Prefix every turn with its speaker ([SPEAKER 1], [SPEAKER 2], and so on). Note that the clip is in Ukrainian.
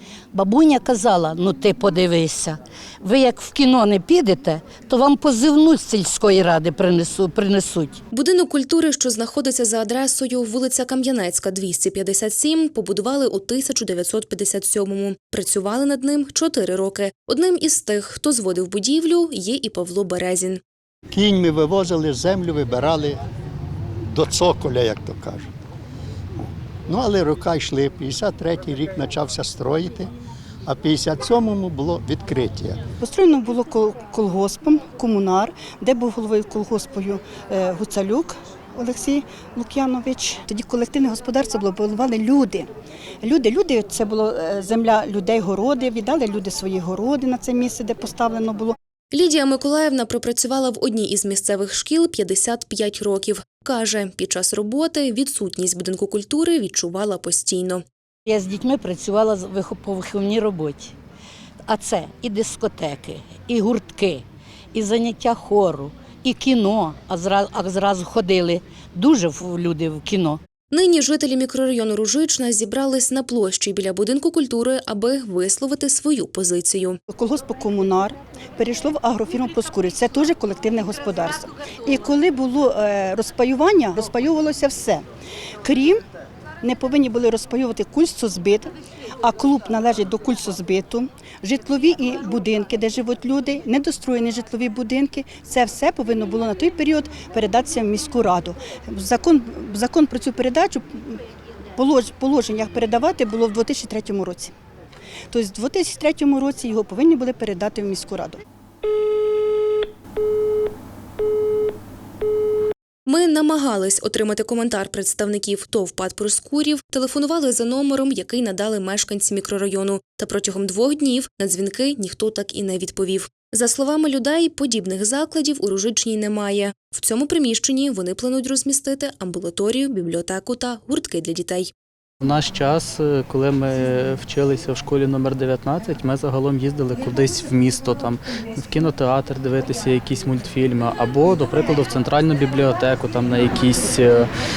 [SPEAKER 1] Бабуня казала: ну ти подивися, ви як в кіно не підете, то вам позивну з сільської ради принесу, принесуть.
[SPEAKER 2] Будинок культури, що знаходиться за адресою вулиця Кам'янецька, 257, побудували у 1957-му. Працювали над ним чотири роки. Одним із тих, хто зводив будівлю, є і Павло Березін.
[SPEAKER 3] Кінь ми вивозили, землю вибирали до цоколя, як то кажуть. Ну, але роки йшли. 53-й рік почався строїти, а в 57-му було відкриття.
[SPEAKER 4] Построєно було колгоспом комунар, де був головою колгоспою е, Гуцалюк Олексій Лук'янович. Тоді колективне господарство було, будували люди. Люди, люди це була земля людей, городи. Віддали люди свої городи на це місце, де поставлено було.
[SPEAKER 2] Лідія Миколаївна пропрацювала в одній із місцевих шкіл 55 років. Каже, під час роботи відсутність будинку культури відчувала постійно.
[SPEAKER 1] Я з дітьми працювала по виховній роботі. А це і дискотеки, і гуртки, і заняття хору, і кіно. А зразу, ходили дуже люди в кіно.
[SPEAKER 2] Нині жителі мікрорайону Ружична зібрались на площі біля будинку культури, аби висловити свою позицію.
[SPEAKER 4] Колгосп комунар перейшло в агрофірму Проскурі. Це теж колективне господарство. І коли було е, розпаювання, розпаювалося все. Крім не повинні були розпаювати кульсозбит, а клуб належить до кульсозбиту, житлові і будинки, де живуть люди, недостроєні житлові будинки. Це все повинно було на той період передатися в міську раду. Закон, закон про цю передачу положення передавати було в 2003 році. Тобто в 2003 році його повинні були передати в міську раду.
[SPEAKER 2] Ми намагались отримати коментар представників ТОВ «ПАД Проскурів, телефонували за номером, який надали мешканці мікрорайону. Та протягом двох днів на дзвінки ніхто так і не відповів. За словами людей, подібних закладів у Ружичній немає. В цьому приміщенні вони планують розмістити амбулаторію, бібліотеку та гуртки для дітей.
[SPEAKER 5] В наш час, е, коли ми вчилися в школі номер 19, ми загалом їздили кудись в місто, там в кінотеатр дивитися якісь мультфільми, або, до прикладу, в центральну бібліотеку, там на якісь, е,